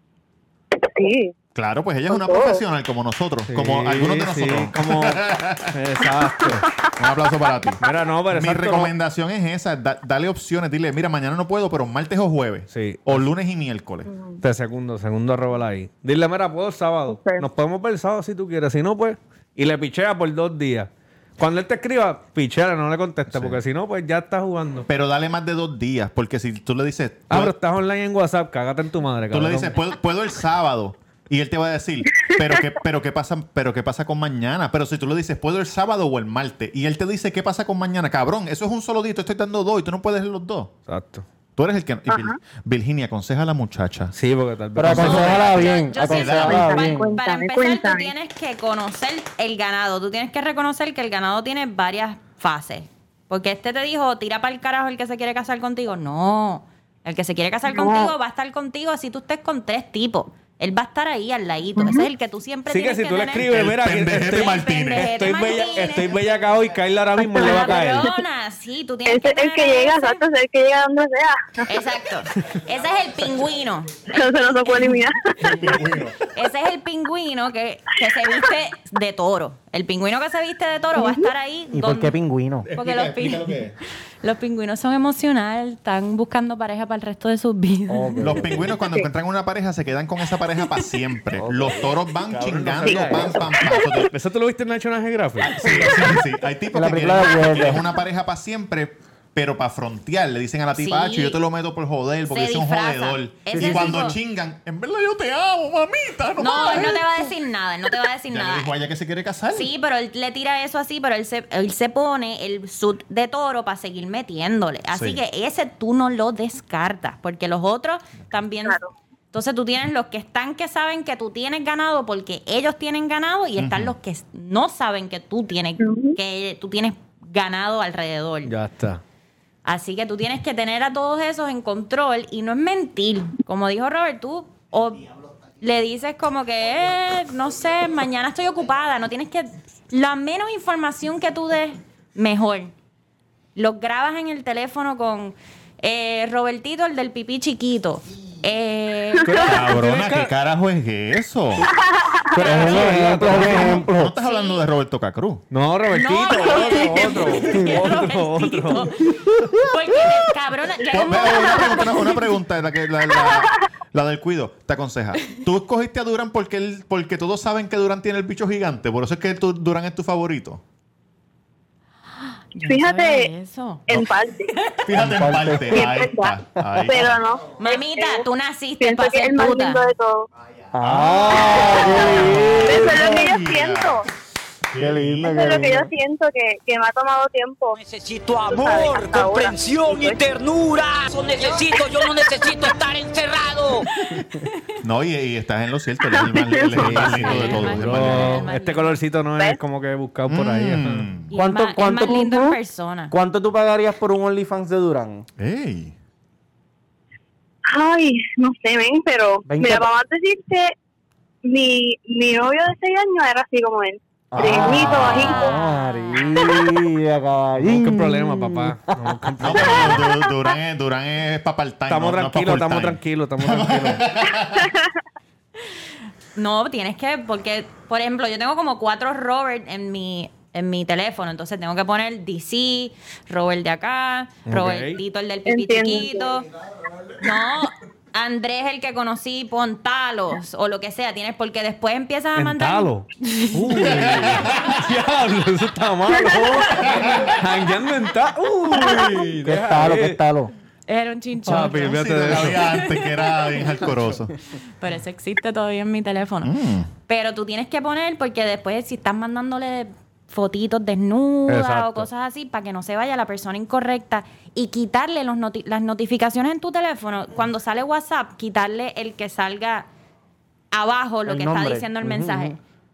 Sí. Claro, pues ella es Con una todos. profesional como nosotros, como algunos de Sí, nosotros. sí, como... Exacto. Un aplauso para ti. Mira, no, pero Mi exacto, no. recomendación es esa, da- dale opciones, dile, mira, mañana no puedo, pero martes o jueves, Sí. o lunes y miércoles. Te segundo, segundo arroba ahí. Dile, mira, puedo el sábado. Ok. Nos podemos ver el sábado si tú quieres. Si no, pues. Y le pichea por dos días. Cuando él te escriba, pichea, no le contesta, porque si no, pues ya está jugando. Pero dale más de dos días, porque si tú le dices, Ah, pero puedo- estás online en WhatsApp, cágate en tu madre, tú le cabrón. dices, puedo, puedo el sábado. Y él te va a decir, pero qué, pero qué pasa, pero qué pasa con mañana. Pero si tú le dices, puedo el sábado o el martes, y él te dice, ¿qué pasa con mañana? Cabrón, eso es un solo día, te estoy dando dos y tú no puedes los dos. Exacto. Tú eres el que. y Vir- Virginia, aconseja a la muchacha. Sí, porque tal Pero vez. aconsejala bien. Yo siento que Aconsejala para, cuéntame, bien. para Cuéntame, empezar, tú cuéntame. tienes que conocer el ganado. Tú tienes que reconocer que el ganado tiene varias fases. Porque este te dijo, tira para el carajo el que se quiere casar contigo. No. El que se quiere casar No. contigo va a estar contigo así tú estés con tres tipos. Él va a estar ahí al ladito. Ese es el que tú siempre Sí, que tienes si tú le tener. escribes, El mira, que pendejete estoy, Martínez. estoy, Pendejete bella, Martínez. estoy bellaca hoy, Kayla ahora mismo pues le va a caer. Cabrona, sí, tú tienes Ese que es el tener que llega, ese. exacto, ese es el que llega donde sea. Exacto. Ese es el pingüino. No se nos puede eliminar. Ese es el pingüino que, que se viste de toro. El pingüino que se viste de toro va a estar ahí. ¿Y por donde- qué pingüino? Porque los, pin- los pingüinos son emocional, están buscando pareja para el resto de sus vidas. Oh. Los pingüinos cuando encuentran una pareja se quedan con esa pareja para siempre. Los toros van chingando, pam, pam, pam. Eso te- ¿Eso tú lo viste en National Geographic? Sí, sí, sí. Hay tipos En la que película de quieren, Werther. quieren una pareja para siempre, pero para frontear. Le dicen a la tipa, Sí. "Acho, yo te lo meto por joder, porque Se soy un disfrazan. jodedor. Ese Y es cuando tipo- chingan, en verdad yo te amo, mamita. No, No, me él no hagas te va a esto". decir nada, él no te va a decir Ya le nada. dijo a ella que se quiere casar. Sí, pero él le tira eso así, pero él se, él se pone el sud de toro para seguir metiéndole. Así Sí. que ese tú no lo descartas, porque los otros también... Claro. Entonces tú tienes los que están que saben que tú tienes ganado porque ellos tienen ganado y están los que no saben que tú tienes, que tú tienes ganado alrededor. Ya está. Así que tú tienes que tener a todos esos en control y no es mentir. Como dijo Robert, tú o le dices como que, eh, no sé, mañana estoy ocupada, no tienes que... La menos información que tú des, mejor. Los grabas en el teléfono con eh, Robertito, el del pipí chiquito. Eh, Cabrona, ¿qué carajo es eso? Ah, Pero es un ejemplo, es un ejemplo. No estás hablando de Roberto Cacruz. No, Robertito, otro, otro, otro, Robertito. otro. Porque, cabrona, yo Pero, no- pero Una pregunta, una- una pregunta, la, que- la- la- la del cuido, te aconseja. Tú escogiste a Durán porque, él, porque todos saben que Durán tiene el bicho gigante, por eso es que tú- Durán es tu favorito. yo no Fíjate. eh, sabía eso. En parte. Fíjate en parte. Sí, es Ahí verdad. está. ahí está. Pero no. Mamita, tú naciste Siento para que es ser el más puta. lindo de todo. Ah, Eso es lo que yo Mira. siento. Qué lindo. Eso es lo que yo siento que, que me ha tomado tiempo. Necesito Ay, hasta amor, ahora. Pues. comprensión y ternura. Eso necesito, yo no necesito estar encerrado. No, y, y estás en lo cierto. Él es el más, él es el más lindo de todos. es el más lindo. Bro, este colorcito no es como que he buscado por ahí. ajá. Mm. Y es ¿Cuánto- más- es cuánto más lindo en costó? persona. ¿Cuánto tú pagarías por un OnlyFans de Durán? Ey. Ay, no sé, ven, pero Veinte mira, pa- vamos a decirte, mi, mi novio de seis años era así como él. Ah. Primito, bajito. María, No caballín. busquen problemas, papá. No busquen No, problemas. pero Du- Durán es, Durán es pa' part-time, Estamos no- no pa' tranquilos, estamos full-time. tranquilos, estamos tranquilos. No, tienes que, porque, por ejemplo, yo tengo como cuatro Robert en mi, en mi teléfono, entonces tengo que poner DC, Robert de acá, Ok. Robertito el del pipi Entiendo. chiquito. No, Andrés el que conocí, pon talos o lo que sea, tienes, porque después empiezas a mandar. Entalo. Uy, diablo, eso está malo. Jangueando en talo. Uy, ¿Qué deja talo, de- qué talo? Era un chinchón. Papi, Sí, fíjate Ah, de de la eso. vida antes, que era bien jalcoroso. Pero eso existe todavía en mi teléfono. Mm. Pero tú tienes que poner, porque después si estás mandándole fotitos desnudas Exacto. o cosas así, para que no se vaya la persona incorrecta y quitarle los noti- las notificaciones en tu teléfono, cuando sale WhatsApp, quitarle el que salga abajo lo El que nombre. está diciendo el Ujú, mensaje. ujú.